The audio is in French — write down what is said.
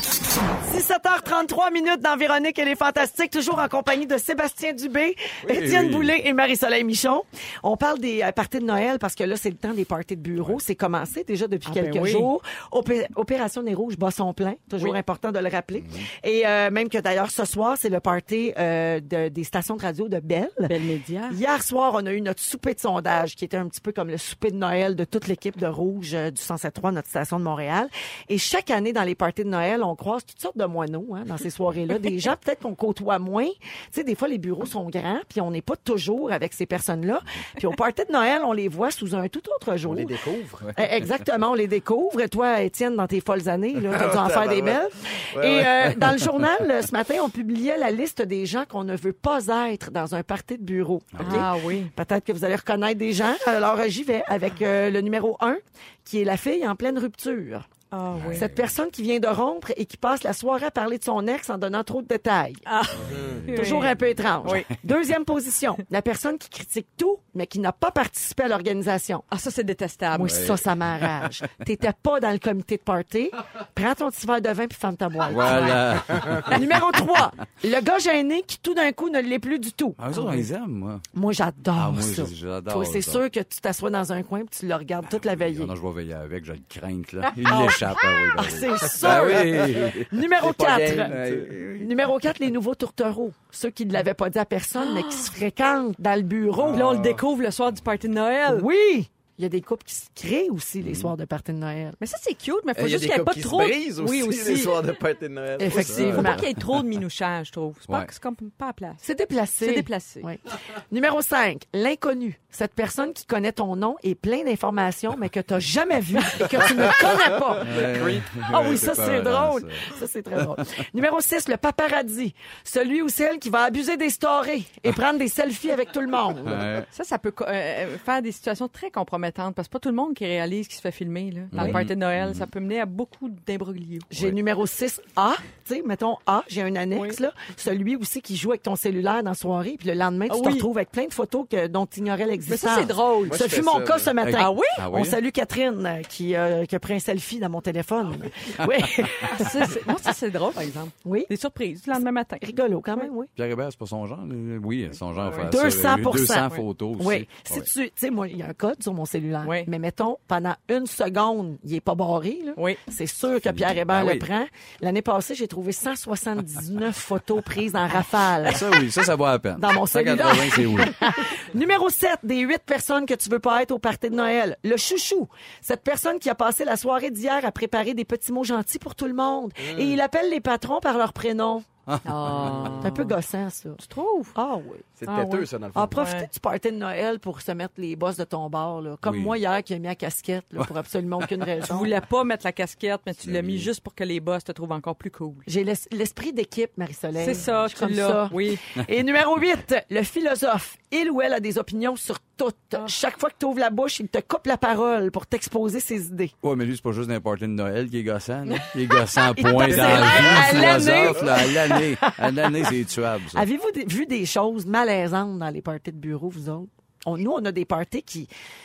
17h33 minutes dans Véronique et les Fantastiques, toujours en compagnie de Sébastien Dubé, Étienne oui. Boulay et Marie-Soleil Michon. On parle des euh, parties de Noël parce que là, c'est le temps des parties de bureau. C'est commencé déjà depuis Ah, ben quelques oui. jours. Opé- Opération Nez Rouge bat son plein. Toujours Oui. important de le rappeler. Et euh, même que d'ailleurs, ce soir, c'est le party euh, de- des stations de radio de Belle. Belle média. Hier soir, on a eu notre souper de sondage qui était un petit peu comme le souper de Noël de toute l'équipe de Rouge euh, du 107.3, notre station de Montréal. Et chaque année, dans les parties de Noël, on croise toutes sortes de moineaux hein, dans ces soirées-là. Des gens peut-être qu'on côtoie moins. Tu sais, des fois, les bureaux sont grands, puis on n'est pas toujours avec ces personnes-là. Puis au party de Noël, on les voit sous un tout autre jour. On les découvre. Eh, Exactement, on les découvre. Et toi, Étienne, dans tes folles années, là, t'as dû en faire des belles. Ouais, Et ouais. euh, dans le journal, ce matin, on publiait la liste des gens qu'on ne veut pas être dans un party de bureau. OK? Ah oui. Peut-être que vous allez reconnaître des gens. Alors, j'y vais avec euh, le numéro 1, qui est la fille en pleine rupture. Ah oui. Cette personne qui vient de rompre et qui passe la soirée à parler de son ex en donnant trop de détails. Ah. Toujours Oui. un peu étrange. Oui. Deuxième position, la personne qui critique tout, mais qui n'a pas participé à l'organisation. Ah, ça, c'est détestable. Moi, ça, ça m'enrage. T'étais pas dans le comité de party. Prends ton petit verre de vin puis ferme ta boîte. Voilà. Numéro 3, le gars gêné qui tout d'un coup ne l'est plus du tout. Ah, autres, on les aime, moi. Moi, j'adore Ah, moi, ça. j'adore Toi, c'est ça. sûr que tu t'assois dans un coin puis tu le regardes toute la veillée. Ah non, je vais veiller avec, j'ai le crainte, là. Il l'échappe, ah oui, ben oui. C'est sûr. Ben oui. Numéro C'est pas 4. game. Numéro 4, les nouveaux tourtereaux. Ceux qui ne l'avaient pas dit à personne, mais qui se fréquentent dans le bureau. Là, on le découvre le soir du party de Noël. Oui! Il y a des couples qui se créent aussi les soirs de party de Noël. Mais ça, c'est cute, mais Euh, faut Il y a juste des qu'il n'y ait couples pas qui trop. se brisent aussi, oui, les aussi. soirs de party de Noël. Effectivement. Faut pas qu'il y ait trop de minouchage, je trouve. C'est pas, Ouais. c'est comme pas à place. C'est déplacé. C'est déplacé. Oui. Numéro 5, l'inconnu. Cette personne qui connaît ton nom et plein d'informations, mais que tu n'as jamais vu et que tu ne connais pas. Ouais. Ah oui, ça, c'est drôle. Ça, c'est très drôle. Numéro 6, le paparazzi. Celui ou celle qui va abuser des stories et prendre des selfies avec tout le monde. ça. Ouais. Ça, ça peut co- euh, faire des situations très parce que pas tout le monde qui réalise qui se fait filmer là, dans le party de Noël. Ça peut mener à beaucoup d'imbroglios. J'ai numéro 6, A. Tu sais, mettons A, j'ai un annexe, là. Celui aussi qui joue avec ton cellulaire dans la soirée, puis le lendemain, tu Ah te oui. retrouve avec plein de photos que, dont tu ignorais Mais l'existence. ça, c'est drôle. Moi, Ce je fut mon ça, cas ce matin. Ah oui? Ah oui? On salue Catherine euh, qui, euh, qui a pris un selfie dans mon téléphone. oui. Ça, c'est- Moi, ça, c'est drôle, par exemple. oui. Des surprises le lendemain matin. Rigolo quand même, oui. Pierre Hébert, c'est pas son genre. Oui, son genre. faire 200 ça. 200 Oui. photos aussi. Oui. Si tu sais, moi, il y a un code sur mon cellulaire. Oui. Mais mettons, pendant une seconde, il est pas barré, là. Oui. C'est sûr que Pierre Hébert Ah le oui. prend. L'année passée, j'ai trouvé 179 photos prises en rafale. Ça, oui, ça, ça vaut la peine. Dans mon 180, c'est oui. Numéro 7, des huit personnes que tu veux pas être au party de Noël. Le chouchou. Cette personne qui a passé la soirée d'hier à préparer des petits mots gentils pour tout le monde. Mm. Et il appelle les patrons par leur prénom. Ah. C'est un peu gossant, ça. Tu trouves? Ah oui. C'est Ah, têteux, ça, dans le fond. Ah, profitez Ouais. du party de Noël pour se mettre les bosses de ton bar, là? Comme Oui. moi hier qui a mis la casquette, là, pour absolument aucune Tu raison. voulais pas mettre la casquette, mais tu l'as mis juste pour que les boss te trouvent encore plus cool. J'ai l'es- l'esprit d'équipe, Marie-Soleil. C'est ça, Je suis tu comme l'as. ça. Oui. Et numéro 8, le philosophe. Il ou elle a des opinions sur tout. Chaque fois que tu ouvres la bouche, il te coupe la parole pour t'exposer ses idées. Ouais, mais lui, c'est pas juste n'importe de Noël qui est gossant. là. Il est gossant Il point dans la vie, philosophe, là, à l'année. À l'année, c'est tuable, ça. Avez-vous vu des choses malaisantes dans les parties de bureau, vous autres? On- nous, on a des parties qui,